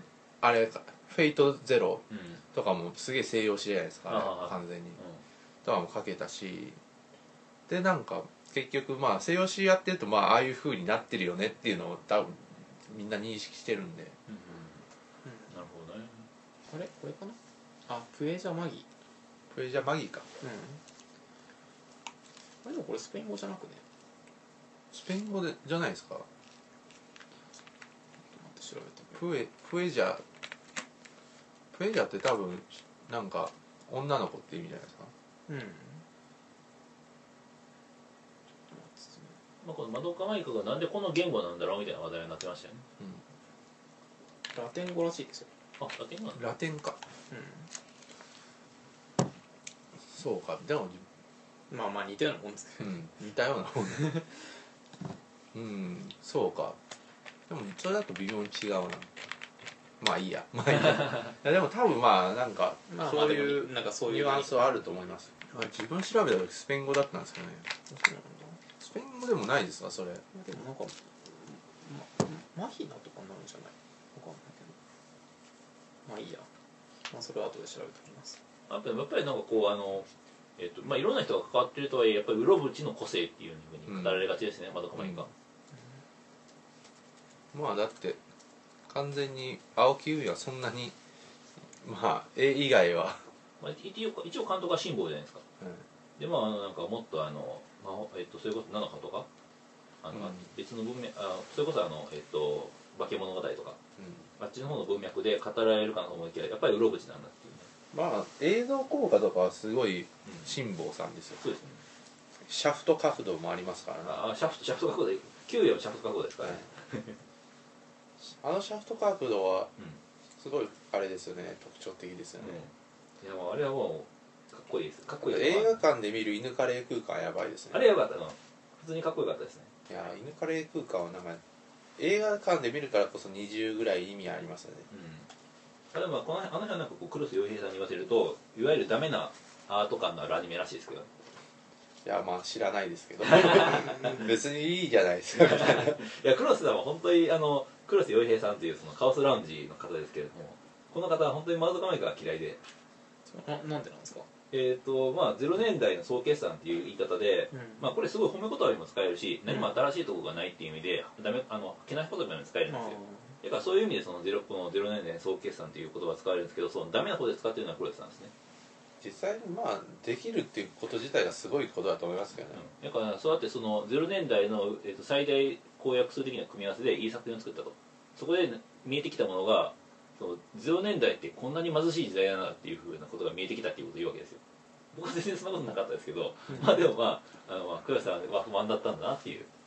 あれか「フェイトゼロうんうんとかもすげえ西洋史じゃないですか、あはは完全にとかもかけたしでなんか結局まあ西洋史やってるとまあああいう風になってるよねっていうのを多分みんな認識してるんでうんなるほどねあれこれかなあプエジャマギこれじゃマギかうんあれでもこれスペイン語じゃなくねスペイン語でじゃないですかちょっと待って調べてみよプエプエジャプエジャって多分なんか女の子って意味じゃないですかううんまあ、このマドカマイクがなんでこの言語なんだろうみたいな話題になってましたよねラテン語らしいですよあラテン語なんだラテンかうそうかでも、んまあまあ似たようなもんですけうん、似たようなもんねうんそうかでもそれだと微妙に違うなまあいいやまあいいやいやでも多分まあなんかまあ、そうまいあでうもなんかそういニうュアンスはあると思いますまあ自分調べた時スペイン語だったんですよねスペイン語でもないですわそれまあでもなんかま麻痺なとかになるんじゃないわかんないけどまあいいや、まあ、それは後で調べておきますあとやっぱりなんかこうあのえっとまあいろんな人が関わってるとはいえやっぱりウロブチの個性っていうふうに語られがちですね、まどかまりが、まあだって完全に青木優也はそんなにまあ絵以外は、まあ、一応一応監督は辛抱じゃないですかでまああのなんかもっとあの、まあえっと、それこそ菜の花とかあの、うん別の文脈あそれこそあの、えっと「化け物語」とかうんあっちの方の文脈で語られるかなと思いきややっぱりウロブチなんだっていうね、まあ映像効果とかはすごいうん辛坊さんですよそうですねシャフト角度もありますからねああシャフトシャフト覚悟で給与はシャフト覚悟ですからね、あのシャフト角度はうんすごいあれですよね特徴的ですよね、うん、いやもうあれはもうかっこいいですかっこいい映画館で見る犬カレー空間はやばいですねあれやばかったな普通にかっこよかったですねいや犬カレー空間はなんか映画館で見るからこそ20ぐらい意味ありますよねうんただまあこの辺あの辺はなんかこう黒瀬洋平さんに言わせるといわゆるダメなアート感のあるアニメらしいですけどいやまあ知らないです けど別にいいじゃないですかみたいないや黒瀬さんは本当にあの黒瀬洋平さんというそのカオスラウンジの方ですけれどもこの方は本当にマドカメイカが嫌いでななんでなんですか、えっ、とまあ0年代の総決算っていう言い方でうんまあこれすごい褒め言葉にも使えるし何も新しいところがないっていう意味でダメあのけなし言葉にも使えるんですよだからそういう意味でそのゼロこのゼロ年代総決算という言葉を使われるんですけどそのダメな方で使ってるのは黒田さんですね、実際にまあできるっていうこと自体がすごいことだと思いますけどね、だからそうやってそのゼロ年代の、えっと最大公約数的な組み合わせでいい作品を作ったとそこで見えてきたものがそのゼロ年代ってこんなに貧しい時代だなっていうふうなことが見えてきたっていうことを言うわけですよ僕は全然そんなことなかったですけど、まあでもまああのまあ黒田さんは不満だったんだなっていう